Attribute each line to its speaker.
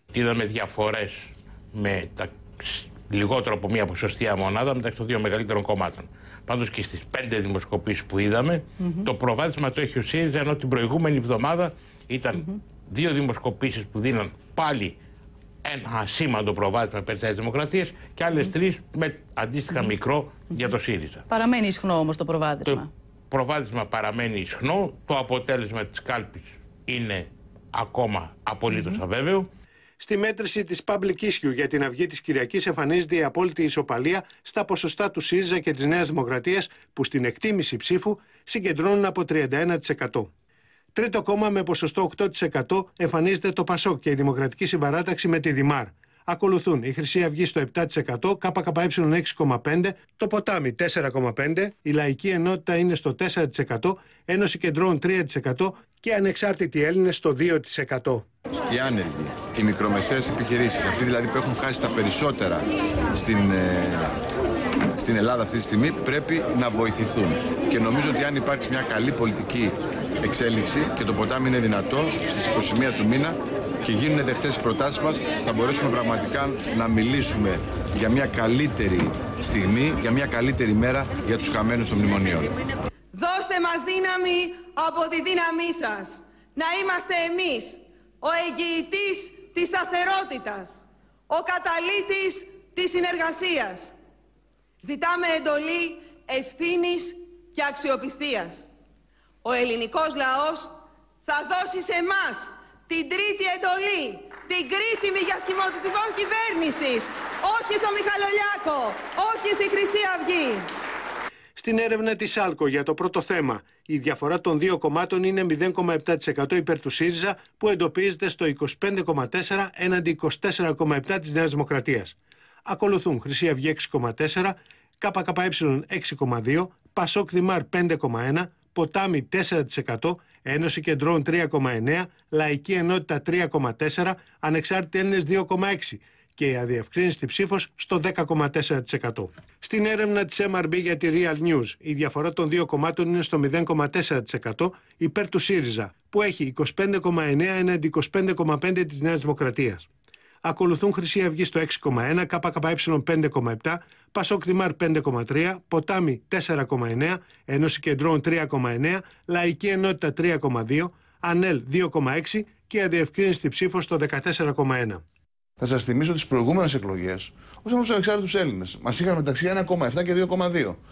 Speaker 1: Είδαμε διαφορές με τα λιγότερο από μία ποσοστία μονάδα μεταξύ των δύο μεγαλύτερων κομμάτων. Πάντως και στις πέντε δημοσκοπήσεις που είδαμε, το προβάδισμα το έχει ο ΣΥΡΙΖΑ, ενώ την προηγούμενη εβδομάδα ήταν δύο δημοσκοπήσεις που δίναν πάλι ένα ασήμαντο προβάδισμα υπέρ της Δημοκρατίας και άλλες mm. τρεις με αντίστοιχα μικρό για το ΣΥΡΙΖΑ.
Speaker 2: Παραμένει ισχνό όμως το προβάδισμα.
Speaker 1: Το προβάδισμα παραμένει ισχνό. Το αποτέλεσμα της κάλπης είναι ακόμα απολύτως mm. αβέβαιο.
Speaker 3: Στη μέτρηση της Public Issue για την αυγή της Κυριακής εμφανίζεται η απόλυτη ισοπαλία στα ποσοστά του ΣΥΡΙΖΑ και της Νέας Δημοκρατίας που στην εκτίμηση ψήφου συγκεντρώνουν από 31%. Τρίτο κόμμα με ποσοστό 8% εμφανίζεται το ΠΑΣΟΚ και η Δημοκρατική Συμπαράταξη με τη ΔΙΜΑΡ. Ακολουθούν η Χρυσή Αυγή στο 7%, ΚΚΕ 6,5%, το Ποτάμι 4,5%, η Λαϊκή Ενότητα είναι στο 4%, Ένωση Κεντρών 3% και Ανεξάρτητοι Έλληνες στο 2%.
Speaker 4: Οι άνεργοι, οι μικρομεσαίες επιχειρήσεις, αυτοί δηλαδή που έχουν χάσει τα περισσότερα στην, ε, στην Ελλάδα αυτή τη στιγμή, πρέπει να βοηθηθούν. Και νομίζω ότι αν υπάρξει μια καλή πολιτική εξέλιξη και το ποτάμι είναι δυνατό στις 21 του μήνα και γίνουν δεχτές οι προτάσεις μας, θα μπορέσουμε πραγματικά να μιλήσουμε για μια καλύτερη στιγμή, για μια καλύτερη μέρα για τους χαμένους των μνημονίων.
Speaker 5: Δώστε μας δύναμη από τη δύναμή σας. Να είμαστε εμείς, ο εγγυητής της σταθερότητας, ο καταλήτης της συνεργασίας. Ζητάμε εντολή ευθύνης και αξιοπιστίας. Ο ελληνικός λαός θα δώσει σε εμάς την τρίτη εντολή, την κρίσιμη για σχηματικών κυβέρνησης, όχι στο Μιχαλολιάκο, όχι στη Χρυσή Αυγή.
Speaker 3: Στην έρευνα της ΑΛΚΟ για το πρώτο θέμα, η διαφορά των δύο κομμάτων είναι 0,7% υπέρ του ΣΥΡΙΖΑ που εντοπίζεται στο 25,4% έναντι 24,7% της Νέας Δημοκρατίας. Ακολουθούν Χρυσή Αυγή 6,4%, ΚΚΕ 6,2%, Πασόκ Δημάρ 5,1%, Ποτάμι 4%, Ένωση Κεντρών 3,9%, Λαϊκή Ενότητα 3,4%, Ανεξάρτητοι Έλληνες 2,6% και η αδιευκρίνηστη ψήφος στο 10,4%. Στην έρευνα της MRB για τη Real News, η διαφορά των δύο κομμάτων είναι στο 0,4% υπέρ του ΣΥΡΙΖΑ, που έχει 25,9% έναντι 25,5% της Νέας Δημοκρατίας. Ακολουθούν Χρυσή Αυγή στο 6,1, ΚΚΕ 5,7, Πασόκ Δημάρ 5,3, Ποτάμι 4,9, Ένωση Κεντρών 3,9, Λαϊκή Ενότητα 3,2, ΑΝΕΛ 2,6 και αδιευκρίνηστη ψήφος στο 14,1.
Speaker 6: Θα σας θυμίσω τις προηγούμενες εκλογές όσον αφορά του ανεξάρτητους Έλληνες. Μας είχαν μεταξύ 1,7 και 2,2.